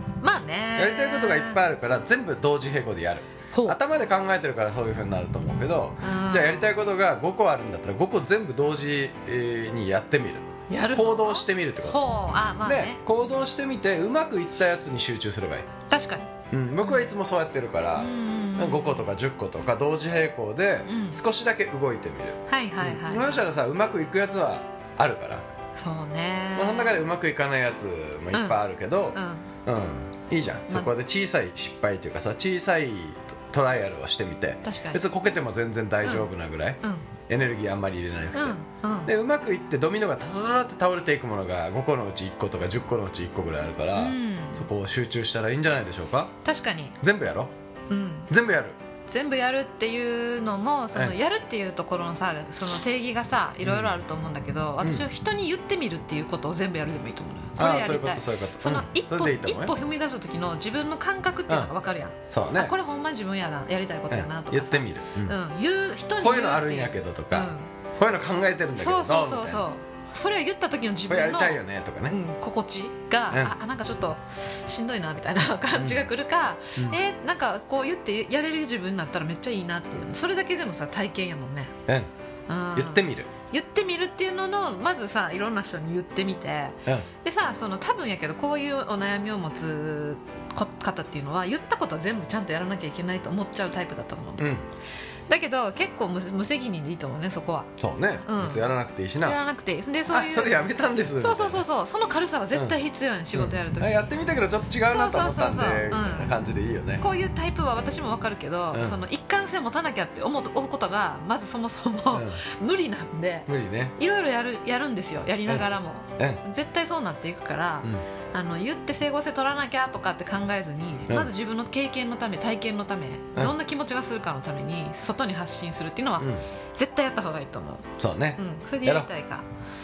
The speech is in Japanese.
まあねやりたいことがいっぱいいあるから全部同時並行でやるほう頭で考えてるからそういうふうになると思うけどうんじゃあやりたいことが5個あるんだったら5個全部同時えーにやってみるやる行動しててみるってこほうとあまあでね行動してみてうまくいったやつに集中すればいい、確かにうん、僕はいつもそうやってるから、うん5個とか10個とか同時並行でうん少しだけ動いてみる、はいはいうんはそいしたらさうまくいくやつはあるから、そうねまあその中でうまくいかないやつもいっぱいあるけどう、んうんいいじゃん、そこで小さい失敗というかさ小さいトライアルをしてみて確かに別にこけても全然大丈夫なぐらい、うんエネルギーあんまり入れなくて、うんうんでうまくいってドミノがタタタタって倒れていくものが5個のうち1個とか10個のうち1個ぐらいあるから、うんそこを集中したらいいんじゃないでしょうか確かに全部やろうん全部やる全部やるっていうのもそのええやるっていうところのさその定義がさいろいろあると思うんだけど、私は人に言ってみるっていうことを全部やるでもいいと思うのよこれああやそういりうこたいとそういうことそのうん一れ歩でいいと一思う歩よ踏み出した時の自分の感覚っていうのが分かるやん、そうあねこれほんま自分やなやりたいことやなとか言さってみる、うんうん、言う人に言うっていこういうのあるんやけどとか、こういうの考えてるんうん、だけどそどうそうそうみそたいうそれを言った時の自なこれや分りの、たいよねとかうね、ん、心地が、うんああなんかちょっとしんどいなみたいな感じがくるか、うんえーなんかこう言ってやれる自分になったらめっちゃいいなっていうそれだけでもさ体験やもんね、うんうん、言ってみる、言ってみるっていうののまずさいろんな人に言ってみてうんでさその多分やけどこういうお悩みを持つこ方っていうのは言ったことは全部ちゃんとやらなきゃいけないと思っちゃうタイプだと思う、うん、だけど結構無無責任でいいと思うねそこはそうね、うん別にやらなくていいしやならなくていいでそうあいうそれやめたんですそうそうそうみそうその軽さは絶対必要やん、仕たいな事やるとき、うんあやってみたけどちょっと違うなと思ったんでそうそうそうそううんみたいな感じでいいよねこういうタイプは私もわかるけど、うんその一貫性持たなきゃって思うことがまずそもそも、う 無理なんでん、無理ねいろいろやるやるんですよやりながらも、うん絶対そうなっていくから、うんあの言って整合性取らなきゃとかって考えずに、うんまず自分の経験のため体験のため、うんどんな気持ちがするかのために外に発信するっていうのは、うん絶対やった方がいいと思う、そうねうん、それでやりたいか